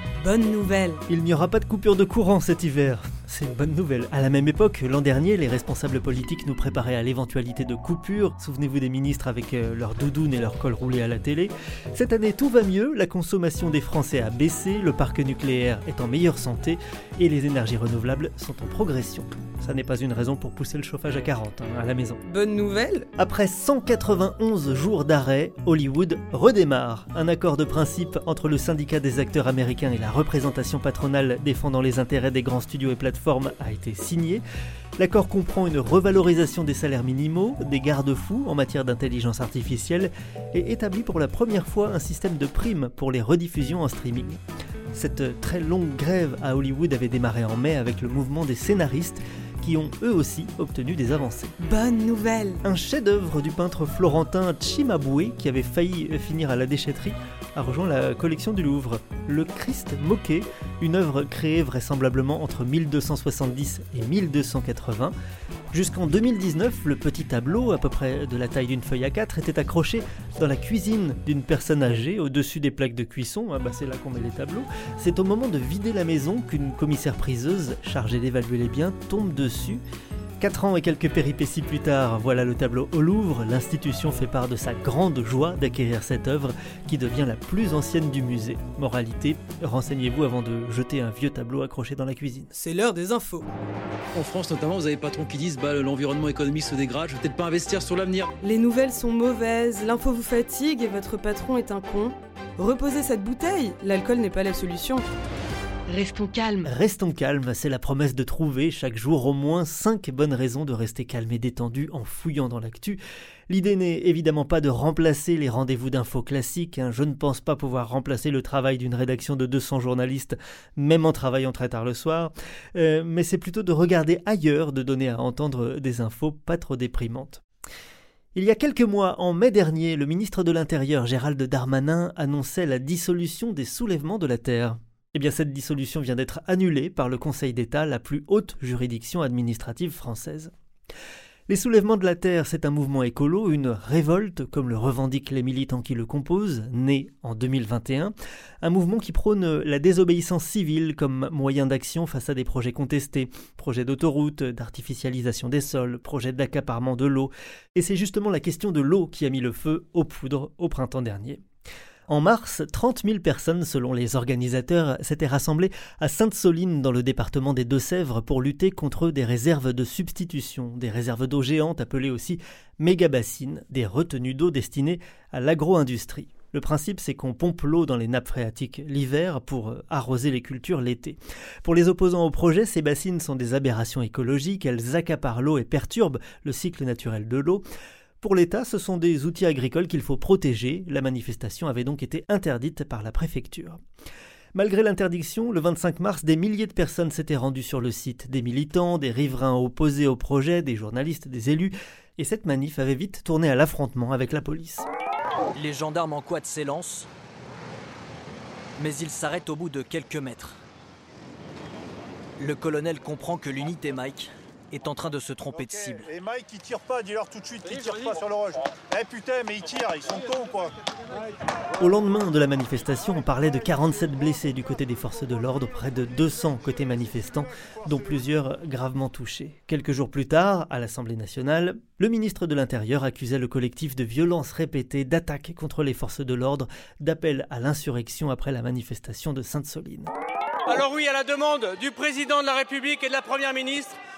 Bonne nouvelle Il n'y aura pas de coupure de courant cet hiver. C'est une bonne nouvelle. À la même époque, l'an dernier, les responsables politiques nous préparaient à l'éventualité de coupures. Souvenez-vous des ministres avec euh, leur doudoune et leur col roulé à la télé. Cette année, tout va mieux, la consommation des Français a baissé, le parc nucléaire est en meilleure santé, et les énergies renouvelables sont en progression. Ça n'est pas une raison pour pousser le chauffage à 40 hein, à la maison. Bonne nouvelle Après 191 jours d'arrêt, Hollywood redémarre. Un accord de principe entre le syndicat des acteurs américains et la représentation patronale défendant les intérêts des grands studios et plateformes a été signé. L'accord comprend une revalorisation des salaires minimaux, des garde-fous en matière d'intelligence artificielle et établit pour la première fois un système de primes pour les rediffusions en streaming. Cette très longue grève à Hollywood avait démarré en mai avec le mouvement des scénaristes qui ont eux aussi obtenu des avancées. Bonne nouvelle Un chef-d'œuvre du peintre florentin Cimabue, qui avait failli finir à la déchetterie, a rejoint la collection du Louvre. Le Christ moqué, une œuvre créée vraisemblablement entre 1270 et 1280. Jusqu'en 2019, le petit tableau, à peu près de la taille d'une feuille à 4, était accroché dans la cuisine d'une personne âgée, au-dessus des plaques de cuisson. Ah bah c'est là qu'on met les tableaux. C'est au moment de vider la maison qu'une commissaire priseuse, chargée d'évaluer les biens, tombe dessus Quatre ans et quelques péripéties plus tard, voilà le tableau au Louvre. L'institution fait part de sa grande joie d'acquérir cette œuvre qui devient la plus ancienne du musée. Moralité, renseignez-vous avant de jeter un vieux tableau accroché dans la cuisine. C'est l'heure des infos. En France notamment, vous avez des patrons qui disent bah, l'environnement économique se dégrade, je vais peut-être pas investir sur l'avenir. Les nouvelles sont mauvaises, l'info vous fatigue et votre patron est un con. Reposez cette bouteille, l'alcool n'est pas la solution. Restons calmes. Restons calmes, c'est la promesse de trouver chaque jour au moins 5 bonnes raisons de rester calme et détendu en fouillant dans l'actu. L'idée n'est évidemment pas de remplacer les rendez-vous d'infos classiques, hein. je ne pense pas pouvoir remplacer le travail d'une rédaction de 200 journalistes, même en travaillant très tard le soir, euh, mais c'est plutôt de regarder ailleurs, de donner à entendre des infos pas trop déprimantes. Il y a quelques mois, en mai dernier, le ministre de l'Intérieur Gérald Darmanin annonçait la dissolution des soulèvements de la Terre. Eh bien, cette dissolution vient d'être annulée par le Conseil d'État, la plus haute juridiction administrative française. Les soulèvements de la Terre, c'est un mouvement écolo, une révolte, comme le revendiquent les militants qui le composent, né en 2021, un mouvement qui prône la désobéissance civile comme moyen d'action face à des projets contestés, projets d'autoroute, d'artificialisation des sols, projets d'accaparement de l'eau, et c'est justement la question de l'eau qui a mis le feu aux poudres au printemps dernier. En mars, 30 000 personnes, selon les organisateurs, s'étaient rassemblées à Sainte-Soline dans le département des Deux-Sèvres pour lutter contre des réserves de substitution, des réserves d'eau géantes appelées aussi mégabassines, des retenues d'eau destinées à l'agro-industrie. Le principe, c'est qu'on pompe l'eau dans les nappes phréatiques l'hiver pour euh, arroser les cultures l'été. Pour les opposants au projet, ces bassines sont des aberrations écologiques, elles accaparent l'eau et perturbent le cycle naturel de l'eau. Pour l'État, ce sont des outils agricoles qu'il faut protéger. La manifestation avait donc été interdite par la préfecture. Malgré l'interdiction, le 25 mars, des milliers de personnes s'étaient rendues sur le site, des militants, des riverains opposés au projet, des journalistes, des élus, et cette manif avait vite tourné à l'affrontement avec la police. Les gendarmes en quad s'élancent, mais ils s'arrêtent au bout de quelques mètres. Le colonel comprend que l'unité Mike est en train de se tromper de cible. Et Mike, il tire pas, dis-leur tout de suite qu'il tire pas sur le roche. Eh putain, mais ils tirent, ils sont cons quoi. Au lendemain de la manifestation, on parlait de 47 blessés du côté des forces de l'ordre, près de 200 côté manifestants, dont plusieurs gravement touchés. Quelques jours plus tard, à l'Assemblée nationale, le ministre de l'Intérieur accusait le collectif de violences répétées, d'attaques contre les forces de l'ordre, d'appel à l'insurrection après la manifestation de Sainte-Soline. Alors oui, à la demande du président de la République et de la Première ministre,